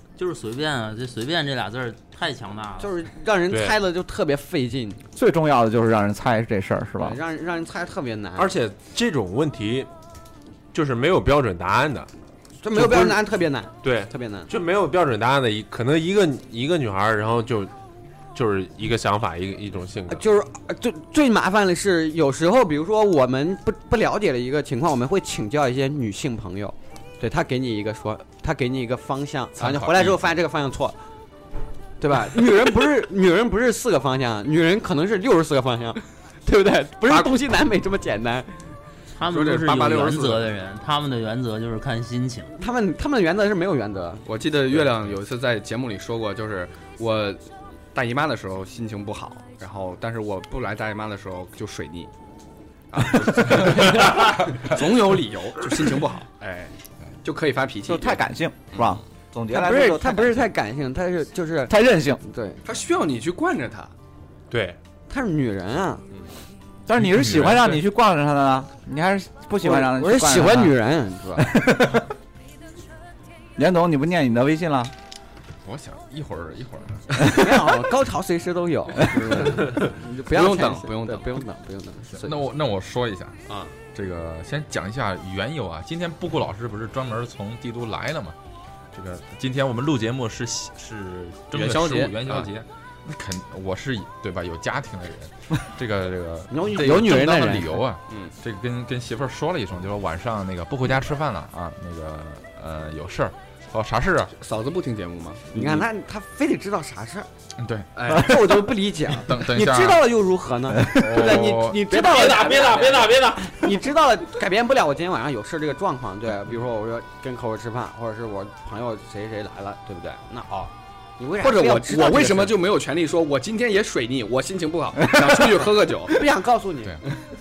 就是随便啊，这随便这俩字儿太强大了。就是让人对猜的就特别费劲，最重要的就是让人猜这事儿是吧对？让人让人猜特别难，而且这种问题就是没有标准答案的，这没有标准答案特别难，对，特别难。就没有标准答案的一，可能一个一个女孩儿，然后就就是一个想法，一个一种性格，就是呃最最麻烦的是，有时候比如说我们不不了解的一个情况，我们会请教一些女性朋友，对她给你一个说，她给你一个方向，然后你参考回来之后意见发现这个方向错，对吧？女人不是女人不是四个方向，女人可能是六十四个方向，对不对？不是东西南北这么简单。他说们这都是有88原64则的人，他们的原则就是看心情。他们他们的原则是没有原则，我记得月亮有一次在节目里说过，就是我大姨妈的时候心情不好，然后但是我不来大姨妈的时候就水逆，啊，总有理由，就心情不好，哎，就可以发脾气。就太感性是吧？总结他来不说是就他太不是太感性，他是就是太任性，对，他需要你去惯着他，对，她是女人啊，但是你是喜欢让你去惯着他的呢，你还是不喜欢让他去我是惯喜着欢他女。人，是吧？袁总，你不念你的微信 了？我想一会儿一会儿，没 有高潮随时都有，你就不要不用担等心不用对等不用等，不用等。是那我那我说一下啊，这个先讲一下缘由啊。今天布谷老师不是专门从帝都来了嘛？这个今天我们录节目是是正月元宵十五节元宵啊节，那肯我是对吧？有家庭的 人，这个这个有这有女人正当的人理由啊，嗯，这个跟跟媳妇儿说了一声，就说晚上那个不回家吃饭了啊，那个呃有事儿，哦啥事儿啊？嫂子不听节目吗？你看他他非得知道啥事儿，嗯对，哎，这我就不理解了。等等你一下啊，知道了又如何呢？对不对？哦你你知道了别打，别打，别打，别打！你知道了，改变不了我今天晚上有事这个状况，对。比如说，我说跟客户吃饭，或者是我朋友谁谁来了，对不对？那哦，你为啥或者非要我知道我这个为什么事就没有权利说，我今天也水逆，我心情不好，想出去喝个酒？不想告诉你对？